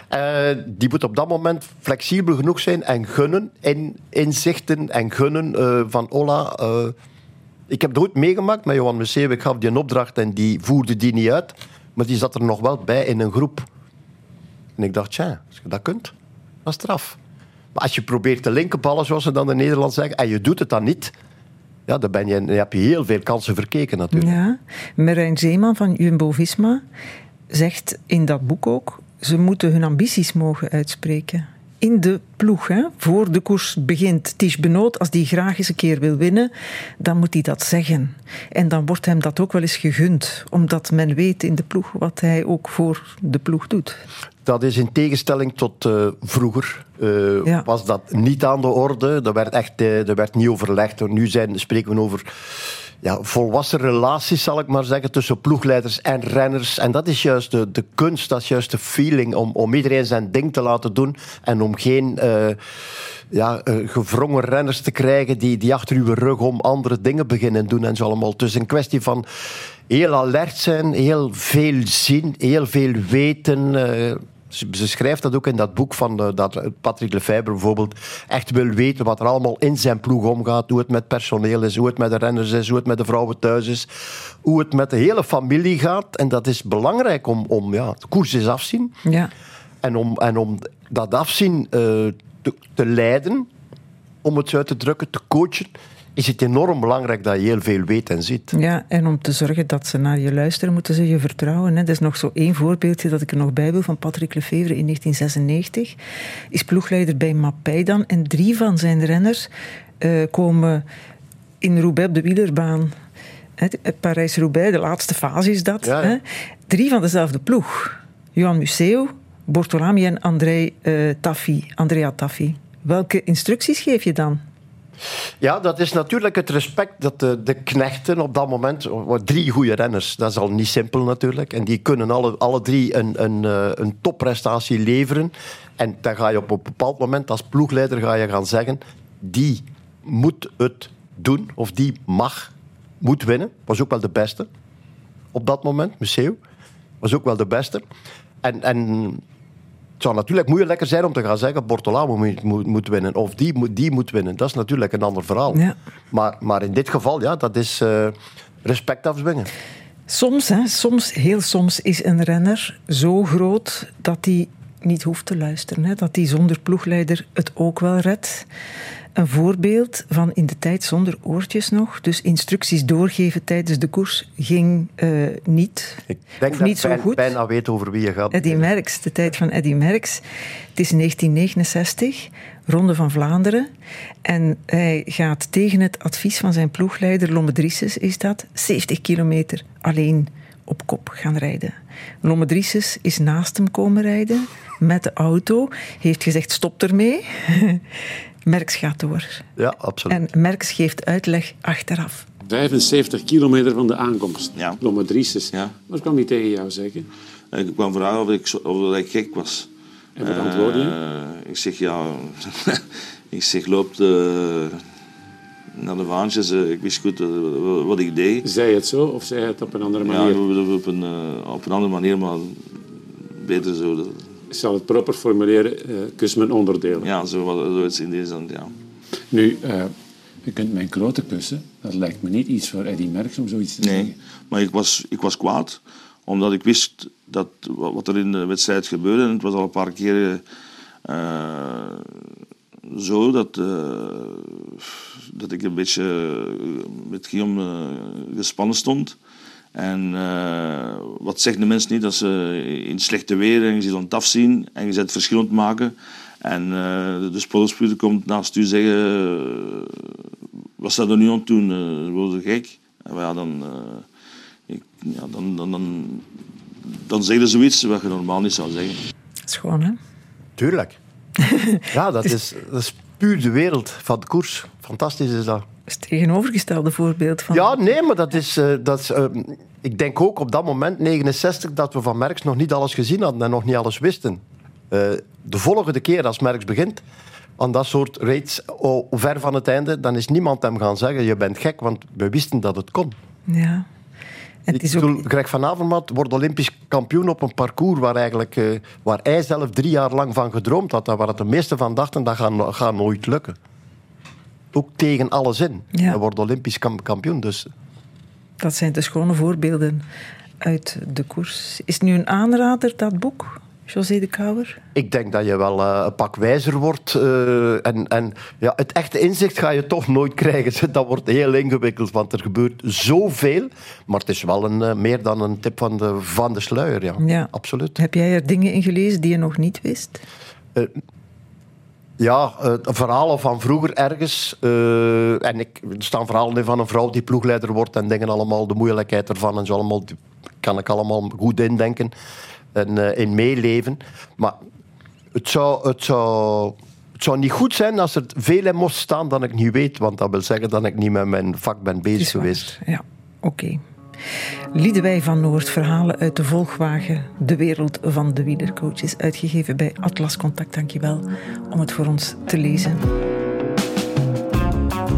Uh, die moet op dat moment flexibel genoeg zijn en gunnen, in, inzichten en gunnen uh, van Ola. Uh, ik heb het ooit meegemaakt met Johan Museeuw. Ik gaf die een opdracht en die voerde die niet uit. Maar die zat er nog wel bij in een groep. En ik dacht, tja, als je dat kunt, dat is straf. Maar als je probeert te linken ballen, zoals ze dan in Nederland zeggen, en je doet het dan niet, ja, dan, ben je, dan heb je heel veel kansen verkeken natuurlijk. Ja, Marijn Zeeman van Jumbo-Visma zegt in dat boek ook, ze moeten hun ambities mogen uitspreken in de ploeg. Hè? Voor de koers begint. Tish Benoot, als die graag eens een keer wil winnen, dan moet hij dat zeggen. En dan wordt hem dat ook wel eens gegund, omdat men weet in de ploeg wat hij ook voor de ploeg doet. Dat is in tegenstelling tot uh, vroeger. Uh, ja. Was dat niet aan de orde? Er werd echt uh, er werd niet overlegd. Nu zijn, spreken we over ja, volwassen relaties, zal ik maar zeggen, tussen ploegleiders en renners. En dat is juist de, de kunst, dat is juist de feeling om, om iedereen zijn ding te laten doen en om geen uh, ja, uh, gevrongen renners te krijgen die, die achter uw rug om andere dingen beginnen doen en zo allemaal. Dus een kwestie van heel alert zijn, heel veel zien, heel veel weten. Uh, ze, schrijft dat ook in dat boek van uh, dat Patrick Lefebvre bijvoorbeeld echt wil weten wat er allemaal in zijn ploeg omgaat. Hoe het met personeel is, hoe het met de renners is, hoe het met de vrouwen thuis is. Hoe het met de hele familie gaat. En dat is belangrijk om, om ja, de koers is afzien. Ja. En, om, en om dat afzien uh, te, te leiden, om het zo uit te drukken, te coachen is het enorm belangrijk dat je heel veel weet en ziet. Ja, en om te zorgen dat ze naar je luisteren, moeten ze je vertrouwen. Hè. Dat is nog zo één voorbeeldje dat ik er nog bij wil van Patrick Lefevre in 1996. Is ploegleider bij Mappij dan. En drie van zijn renners uh, komen in Roubaix op de wielerbaan. Parijs-Roubaix, de laatste fase is dat. Ja, ja. Hè. Drie van dezelfde ploeg. Johan Museo, Bortolami en André, uh, Taffi, Andrea Taffi. Welke instructies geef je dan? Ja, dat is natuurlijk het respect dat de, de knechten op dat moment... Drie goede renners, dat is al niet simpel natuurlijk. En die kunnen alle, alle drie een, een, eh, een topprestatie leveren. En dan ga je op een bepaald moment als ploegleider ga je gaan zeggen... Die moet het doen, of die mag, moet winnen. Was ook wel de beste op dat moment, Museo. Was ook wel de beste. En, en het zou natuurlijk moeilijker zijn om te gaan zeggen: Bortolamo moet, moet, moet, winnen of die moet, die moet winnen. Dat is natuurlijk een ander verhaal. Ja. Maar, maar in dit geval, ja, dat is uh, respect afzwingen. Soms, hè, soms, heel soms, is een renner zo groot dat hij niet hoeft te luisteren. Hè, dat hij zonder ploegleider het ook wel redt een voorbeeld van in de tijd zonder oortjes nog. Dus instructies doorgeven tijdens de koers ging uh, niet. Ik denk of niet dat zo goed. bijna weet over wie je gaat. Eddy Merckx, de tijd van Eddy Merckx. Het is 1969, Ronde van Vlaanderen. En hij gaat tegen het advies van zijn ploegleider, Lommedriesses is dat, 70 kilometer alleen op kop gaan rijden. Lommedriesses is naast hem komen rijden met de auto. Heeft gezegd, stop ermee. Merks gaat door. Ja, absoluut. En Merks geeft uitleg achteraf. 75 kilometer van de aankomst. Ja. Lommedriesses. Ja. Wat kwam hij tegen jou zeggen? Ik kwam vragen of ik, of ik gek was. En wat antwoordde je? Uh, ik zeg ja. ik zeg loop de, naar de vaantjes. Ik wist goed wat, wat ik deed. Zei je het zo of zei je het op een andere manier? Ja, op een, op een andere manier, maar beter zo. Ik zal het proper formuleren, uh, kus mijn onderdelen. Ja, zo, zoiets in deze hand, ja. Nu, uh, je kunt mijn grote kussen. Dat lijkt me niet iets voor Eddy Merckx om zoiets te nee, zeggen. maar ik was, ik was kwaad. Omdat ik wist dat wat er in de wedstrijd gebeurde. En het was al een paar keer uh, zo dat, dat ik een beetje met Guillaume gespannen stond. En uh, wat zeggen de mensen niet? Dat ze in slechte weer en je ziet aan het afzien en je zet het verschil te maken. En uh, de sportspuur komt naast u zeggen: uh, Wat staat er nu aan het doen? Uh, word je gek? En ja, dan, ik, ja, dan, dan, dan, dan zeg je zoiets wat je normaal niet zou zeggen. Schoon, hè? Tuurlijk. ja, dat is, dat is puur de wereld van de koers. Fantastisch is dat. Dat is het tegenovergestelde voorbeeld van. Ja, nee, maar dat is. Uh, dat is uh, ik denk ook op dat moment, 69, dat we van Merckx nog niet alles gezien hadden en nog niet alles wisten. Uh, de volgende keer als Merckx begint aan dat soort raids, oh, ver van het einde, dan is niemand hem gaan zeggen: Je bent gek, want we wisten dat het kon. Ja. Ik is ook... Greg van Avermaet wordt Olympisch kampioen op een parcours waar, eigenlijk, uh, waar hij zelf drie jaar lang van gedroomd had. En waar het de meeste van dachten, dat gaat, gaat nooit lukken. Ook tegen alles in. Ja. Hij wordt Olympisch kampioen. Dus. Dat zijn de schone voorbeelden uit de koers. Is nu een aanrader, dat boek? José de Kouwer? Ik denk dat je wel uh, een pak wijzer wordt. Uh, en en ja, het echte inzicht ga je toch nooit krijgen. Dat wordt heel ingewikkeld, want er gebeurt zoveel. Maar het is wel een, uh, meer dan een tip van de, van de sluier, ja. ja. Absoluut. Heb jij er dingen in gelezen die je nog niet wist? Ja, uh, verhalen van vroeger ergens. Uh, en ik, er staan verhalen in van een vrouw die ploegleider wordt en dingen allemaal, de moeilijkheid ervan en zo allemaal, kan ik allemaal goed indenken en uh, in meeleven. Maar het zou, het, zou, het zou niet goed zijn als er veel in moest staan dat ik niet weet, want dat wil zeggen dat ik niet met mijn vak ben bezig geweest. Ja, oké. Okay. Liedewij van Noord, verhalen uit de volgwagen, de wereld van de wielercoaches, uitgegeven bij Atlas Contact. Dankjewel om het voor ons te lezen.